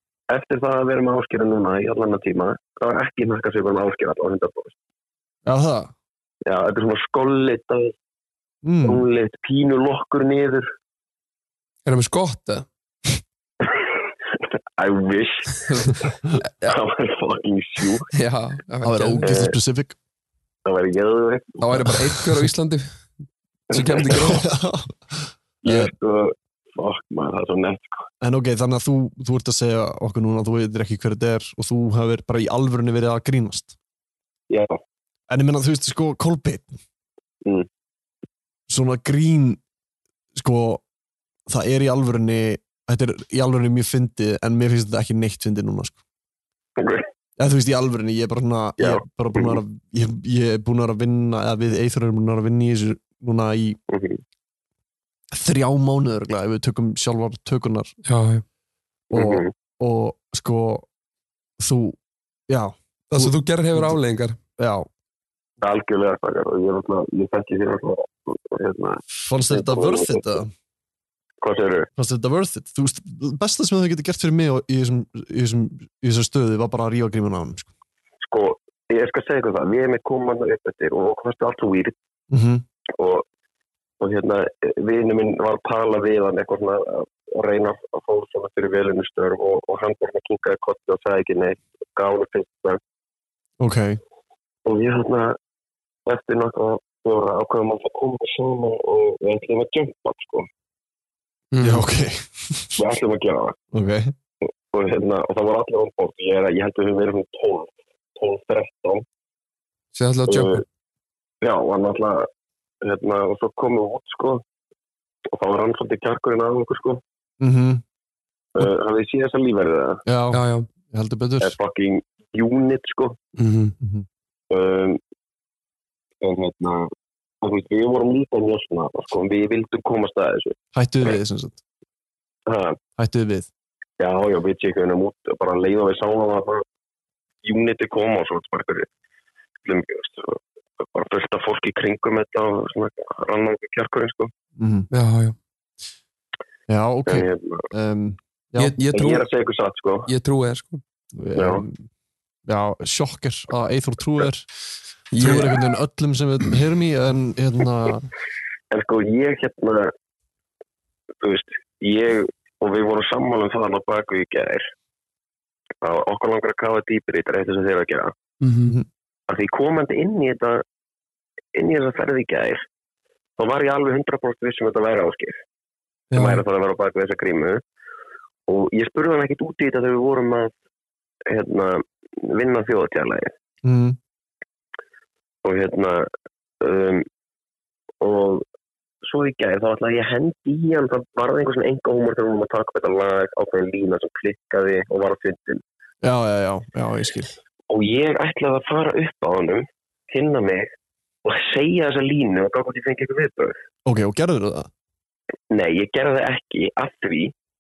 eftir það að vera með áskýra núna í allan að tíma það var ekki nakkasvipin með áskýra á 100% Já, það. Já, þetta er svona skollit, Mm. skollit, pínu lokkur niður er það með skott eða? I wish það var fucking sjúk Já, það Það verður geðveikt. ógæslega specific það var geðveikt Þá væri bara einhver á Íslandi sem kemur til gróð ég sko, fuck maður, það er svo nett En ok, þannig að þú, þú ert að segja okkur núna að þú veitir ekki hver þetta er og þú hefur bara í alvörunni verið að grínast Já, En ég menna, þú veist, sko, Kolbeinn Mm. Svona grín sko, það er í alvörunni þetta er í alvörunni mjög fyndið en mér finnst þetta ekki neitt fyndið núna sko. ok, eða þú veist, í alvörunni, ég er bara svona ég Já. er bara búin að, vera- ég, ég er búin að vera að vinna eða við eithverjum erum búin að vera að vinna í þessu núna í ok þrjá mánuður ef við tökum sjálfar tökunar Já, já. og, Mhm. og sko þú, já, Það sem þú gerir hefur áleggingar. já Það er algjörlega stakar og ég, er náttúrulega- ég þekki þér alltaf, hérna, fannst þér þetta worth it eða? hvað segir þau? fannst þér þetta worth it þú veist, besta sem þau getur gert fyrir mig og í þessum, í þessum, í þessum stöðu var bara að rífa grímuna á hann sko. Sko, ég skal segja ykkur það, við erum eitt koman upp eftir og okkur fannst allt svo weird mm -hmm. og, og hérna, vinnu minn var að tala við hann eitthvað svona að að reyna að fá svona fyrir velunustörf og, og hann bara kinkaði kotti og sagði ekki neitt og gáði fyrst það ok, og ég hérna eftir nokkað fjóra ákveðum að koma saman og við ætlum að jumpa sko, Mm. já ok við ætlum að gera það ok, og, hérna, og það voru allir án bort ég, er- ég held að við verðum 12 12-13 Sér alltaf að jumpa. Eh, já, og hann alltaf hérna, og svo komum við út sko og þá var hann svolítið kjarkurinn að okkur sko mm uh, hann við síðast að lífverðið það já, Já, já. ég heldur betur Mhm. er fucking unit sko Mm um, en hérna og þú veist, við vorum líka njósna sko, en við vildum komast að þessu hættuð við, sem sagt, ha, hættuð við já, já, við tjekkum hennum út og bara leiða við sáum að bara uniti koma og svo þetta bara einhverju- glum, ég veist, bara fullt af fólki kringum þetta og svona rannangu kjarkurinn sko mm Já, já. já, ok en, hérna, um, Já. Ég, ég en trú, ég er að segja ykkur satt sko ég trúi þér, sko. já. já, sjokker að Eithor trúir Ég- trúir einhvern veginn öllum sem við heyrum í en hérna, en sko ég hérna þú veist, ég og við vorum sammála um það hann á baku í gær að okkur langar að kafa dýpir í þetta eftir sem þeir eru að gera Mm Mhm. að því komandi inn í þetta inn í þessa ferð í gær þá var ég alveg 100% vissum um þetta væri áskif Já, sem væri það að vera á baku þessa grímu og ég spurði hann ekkit út í þetta þegar við vorum að hérna, vinna þjóðatjala mm, og hérna um, og svo í gæð þá ætlaði ég að hendi í hann það varði einhver svona enga húmor þegar við vorum að taka upp þetta lag ákveðin lína sem klikkaði og var á fyndin já, já, já, já, ég skil og ég ætlaði að fara upp á honum kynna mig og segja þessa línu og gaf hvort ég fengi eitthvað viðbröð ok, og gerður það? nei, ég gerði það ekki af því